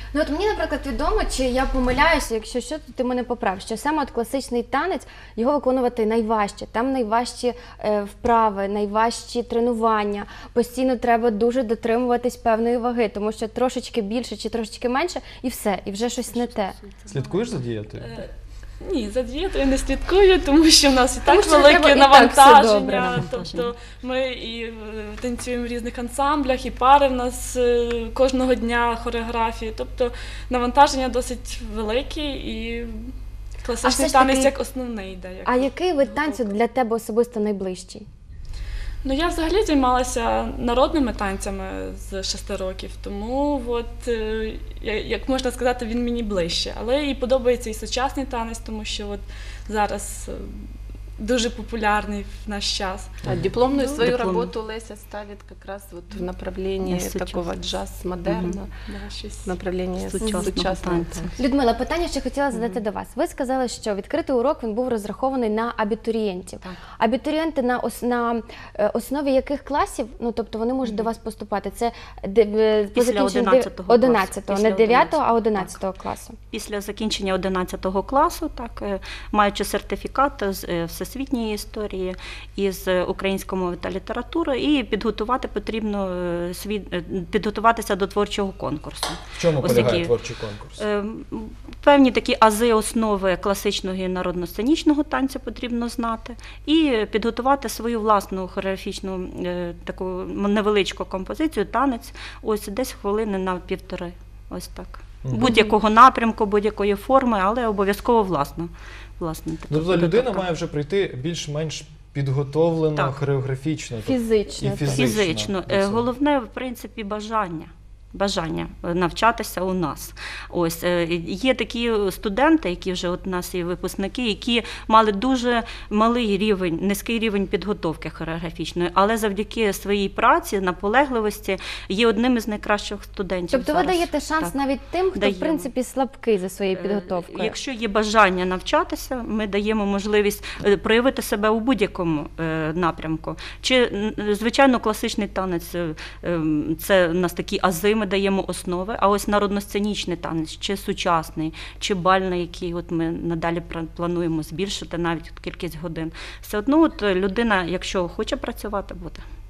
Ну от мені, наприклад, відомо, чи я помиляюся, якщо що, то ти мене поправ, що саме от класичний танець його виконувати найважче. Там найважчі е, вправи, найважчі тренування. Постійно треба дуже дотримуватись певної ваги, тому що трошечки більше чи трошечки менше, і все, і вже щось не те. Слідкуєш за дієтою? Е, Ні, за дієтою не слідкую, тому що в нас і так велике так навантаження. добре. Навантаження. Тобто ми і е, танцюємо в різних ансамблях, і пари в нас е, кожного дня хореографії. Тобто навантаження досить велике і класичний танець як основний йде. Як А який вид танцю для тебе особисто найближчий? Ну я взагалі займалася народними танцями з шести років, тому от, е, як можна сказати, він мені ближче. Але і подобається і сучасний танець, тому що от зараз е, дуже популярний в наш час. А дипломную Ну, свою диплом. работу Леся ставит как раз вот в направлении На такого джаз-модерна, Да, щось направление Сучасного. Людмила, питання ще хотіла задати до вас. Ви сказали, що відкритий урок він був розрахований на абітурієнтів. Так. Абітурієнти на ос на е, основі яких класів? Ну тобто вони можуть до вас поступати. Це е, Після закінченню 11-го 11-го, не Після 9-го, а 11-го. 11-го класу. Після закінчення 11 класу, так е, маючи сертифікат з всесвітньої історії і з е, української мови та літератури, і підготувати потрібно е, свій е, підготуватися до творчого конкурсу. В чому Ось полягає такі. творчий конкурс? Е, Певні такі ази основи класичного і народно-сценічного танцю потрібно знати, і підготувати свою власну хореографічну таку невеличку композицію, танець, ось десь хвилини на півтори. Ось так. Будь-якого напрямку, будь-якої форми, але обов'язково власну. Власне така Тобто людина має вже прийти більш-менш підготовлено Так. хореографічно. тобто Фізично. І фізично. Фізично. Е. Головне, в принципі, бажання. Бажання навчатися у нас. Ось е, є такі студенти, які вже от у нас є випускники, які мали дуже малий рівень, низький рівень підготовки хореографічної, але завдяки своїй праці, наполегливості є одним із найкращих студентів. Тобто ви даєте шанс Так. навіть тим, хто в принципі слабкий за своєю Е, підготовкою. Якщо є бажання навчатися, ми даємо можливість е, проявити себе у будь-якому напрямку. Чи звичайно класичний танець це в нас такі ази, ми даємо основи. А ось народно-сценічний танець, чи сучасний, чи бальний, який от ми надалі плануємо збільшити навіть от кількість годин. Все одно, от людина, якщо хоче працювати, буде.